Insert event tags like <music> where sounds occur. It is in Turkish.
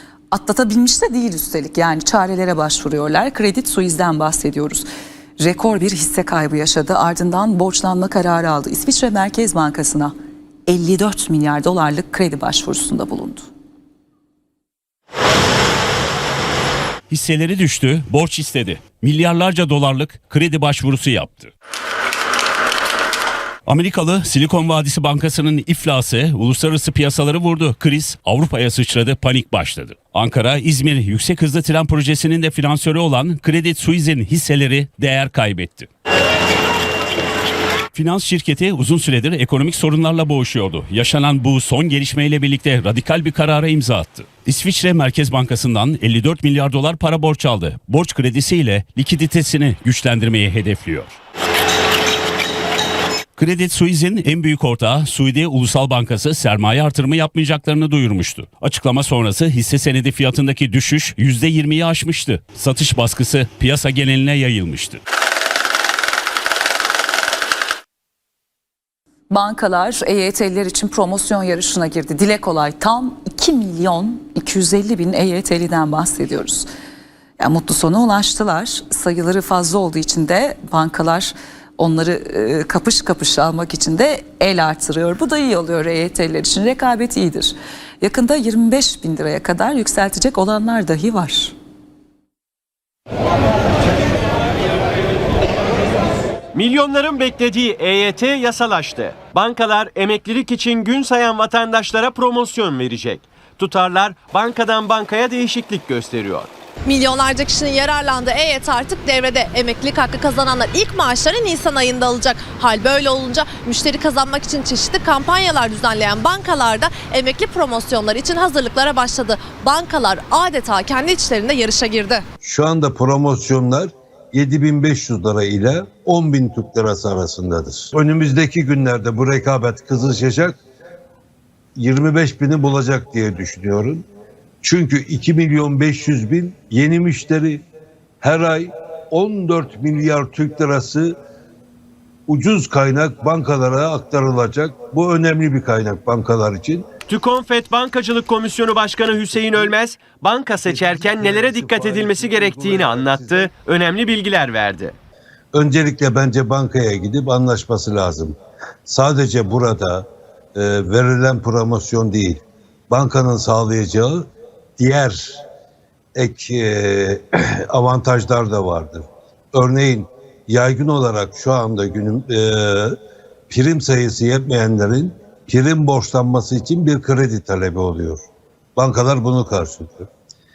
Atlatabilmiş de değil üstelik yani çarelere başvuruyorlar. Credit Suisse'den bahsediyoruz. Rekor bir hisse kaybı yaşadı ardından borçlanma kararı aldı. İsviçre Merkez Bankası'na 54 milyar dolarlık kredi başvurusunda bulundu. Hisseleri düştü, borç istedi. Milyarlarca dolarlık kredi başvurusu yaptı. Amerikalı Silikon Vadisi Bankası'nın iflası uluslararası piyasaları vurdu. Kriz Avrupa'ya sıçradı, panik başladı. Ankara, İzmir yüksek hızlı tren projesinin de finansörü olan Credit Suisse'in hisseleri değer kaybetti. Finans şirketi uzun süredir ekonomik sorunlarla boğuşuyordu. Yaşanan bu son gelişmeyle birlikte radikal bir karara imza attı. İsviçre Merkez Bankası'ndan 54 milyar dolar para borç aldı. Borç kredisiyle likiditesini güçlendirmeyi hedefliyor. Credit Suisse'in en büyük ortağı Suudi Ulusal Bankası sermaye artırımı yapmayacaklarını duyurmuştu. Açıklama sonrası hisse senedi fiyatındaki düşüş %20'yi aşmıştı. Satış baskısı piyasa geneline yayılmıştı. Bankalar EYT'liler için promosyon yarışına girdi. Dile kolay tam 2 milyon 250 bin EYT'liden bahsediyoruz. Yani mutlu sona ulaştılar. Sayıları fazla olduğu için de bankalar onları e, kapış kapış almak için de el artırıyor. Bu da iyi oluyor EYT'liler için. Rekabet iyidir. Yakında 25 bin liraya kadar yükseltecek olanlar dahi var. Milyonların beklediği EYT yasalaştı. Bankalar emeklilik için gün sayan vatandaşlara promosyon verecek. Tutarlar bankadan bankaya değişiklik gösteriyor. Milyonlarca kişinin yararlandığı EYT artık devrede. Emeklilik hakkı kazananlar ilk maaşları Nisan ayında alacak. Hal böyle olunca müşteri kazanmak için çeşitli kampanyalar düzenleyen bankalarda emekli promosyonları için hazırlıklara başladı. Bankalar adeta kendi içlerinde yarışa girdi. Şu anda promosyonlar 7500 lira ile 10.000 Türk lirası arasındadır. Önümüzdeki günlerde bu rekabet kızışacak. 25 bini bulacak diye düşünüyorum. Çünkü 2 milyon 500 bin yeni müşteri her ay 14 milyar Türk lirası ucuz kaynak bankalara aktarılacak. Bu önemli bir kaynak bankalar için. TÜKONFET Bankacılık Komisyonu Başkanı Hüseyin Ölmez, banka seçerken nelere dikkat edilmesi gerektiğini anlattı, önemli bilgiler verdi. öncelikle bence bankaya gidip anlaşması lazım. Sadece burada e, verilen promosyon değil, bankanın sağlayacağı diğer ek e, <clears throat> avantajlar da vardır. Örneğin yaygın olarak şu anda günün e, prim sayısı yetmeyenlerin prim borçlanması için bir kredi talebi oluyor. Bankalar bunu karşılıyor